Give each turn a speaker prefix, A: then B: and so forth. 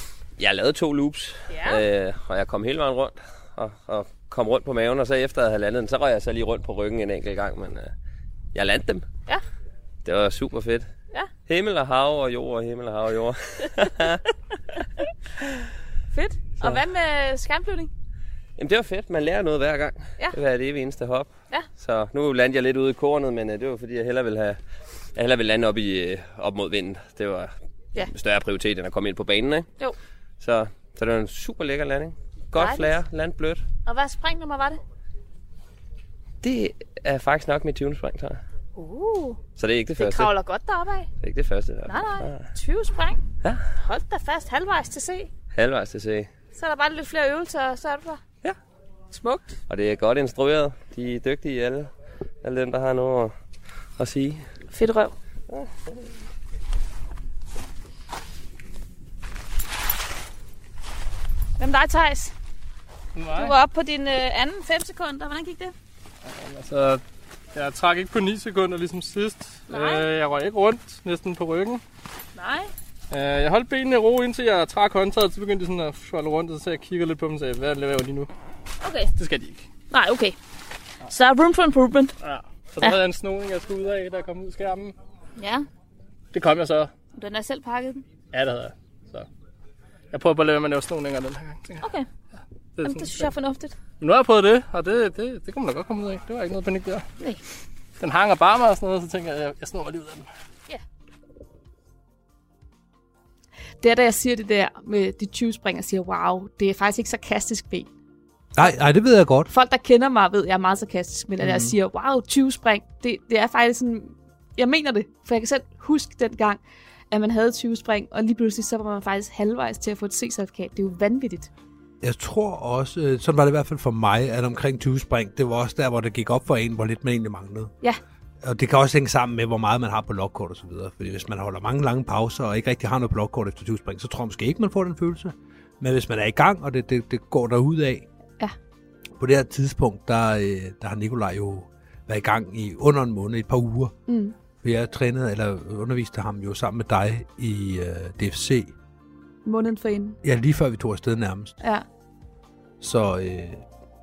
A: Jeg lavede to loops,
B: Ja.
A: øh, og jeg kom hele vejen rundt, og, og kom rundt på maven, og så efter at have landet den, så røg jeg så lige rundt på ryggen en enkelt gang, men øh, jeg landte dem.
B: Ja.
A: Det var super fedt.
B: Ja.
A: Himmel og hav og jord, og himmel og hav og jord.
B: Fedt.
A: Så.
B: Og hvad med skærmflyvning?
A: Jamen det var fedt, man lærer noget hver gang.
B: Ja.
A: Det var det evige eneste hop.
B: Ja.
A: Så nu landte jeg lidt ude i kornet, men øh, det var fordi, jeg hellere ville, have, jeg hellere ville lande op, i, øh, op mod vinden. Det var
B: Ja.
A: større prioritet, end at komme ind på banen, ikke?
B: Jo.
A: Så, så det var en super lækker landing. Godt
B: Dejligt.
A: flare, land blødt.
B: Og hvad springnummer var det?
A: Det er faktisk nok mit 20. spring, tror jeg.
B: Uh,
A: Så det er ikke det,
B: det
A: første.
B: kravler godt deroppe af.
A: Det er ikke det første. i hvert fald.
B: Nej, nej. 20 spring.
A: Ja.
B: Hold da fast halvvejs til se.
A: Halvvejs til se.
B: Så er der bare lidt flere øvelser, og så er du der.
A: Ja.
B: Smukt.
A: Og det er godt instrueret. De er dygtige alle. Alle dem, der har noget at, at sige.
B: Fedt røv. Hvem dig, Thijs? Du var oppe på din øh, anden 5 sekunder. Hvordan gik det?
C: Altså, jeg trak ikke på 9 sekunder ligesom sidst.
B: Nej.
C: Øh, jeg røg ikke rundt, næsten på ryggen.
B: Nej.
C: Øh, jeg holdt benene i ro, indtil jeg trak håndtaget, så begyndte de sådan at svalle rundt, og så jeg kigger lidt på dem og sagde, hvad laver de nu?
B: Okay.
C: Det skal de ikke.
B: Nej, okay. Så room for improvement.
C: Ja. Så der
B: Ja.
C: ja. havde jeg en snoring, jeg skulle ud af, da jeg kom ud af skærmen.
B: Ja,
C: Det kom jeg så.
B: den er selv pakket. den.
C: Ja, det havde jeg. Så. Jeg prøver bare at lade være med at lave snoninger den her gang. tænker jeg.
B: Okay.
C: er
B: Jamen,
C: sådan,
B: det synes jeg er fornuftigt.
C: Men nu har jeg prøvet det, og det, det, det kunne man da godt komme ud af. Det var ikke noget panik der.
B: Nej.
C: Den hang og bar mig og sådan noget, så tænker jeg, jeg, jeg snor mig lige ud af den.
B: Det er da jeg siger det der med de 20 spring og siger, wow, det er faktisk ikke sarkastisk ben.
D: Nej, nej, det ved jeg godt.
B: Folk, der kender mig, ved, jeg er meget sarkastisk, men mm. at
D: Mhm.
B: jeg siger, wow, 20 spring, det, det er faktisk sådan, jeg mener det, for jeg kan selv huske den gang, at man havde 20 spring, og lige pludselig så var man faktisk halvvejs til at få et C-certifikat. Det er jo vanvittigt.
D: Jeg tror også, øh, sådan var det i hvert fald for mig, at omkring 20 spring, det var også der, hvor det gik op for en, hvor lidt man egentlig manglede.
B: Ja,
D: Og det kan også hænge sammen med, hvor meget man har på lokkort og så videre. Fordi hvis man holder mange lange pauser og ikke rigtig har noget på lokkort efter 20 spring, så tror jeg måske ikke, man får den følelse. Men hvis man er i gang, og det, det, det går derud af,
B: Ja.
D: på det her tidspunkt, der, øh, der har Nikolaj jo været i gang i under en måned, et par uger.
B: Mm.
D: For jeg trænede, eller underviste ham jo sammen med dig i øh, DFC.
B: måneden for inden.
D: Ja, lige før vi tog afsted nærmest.
B: Ja,
D: Så øh,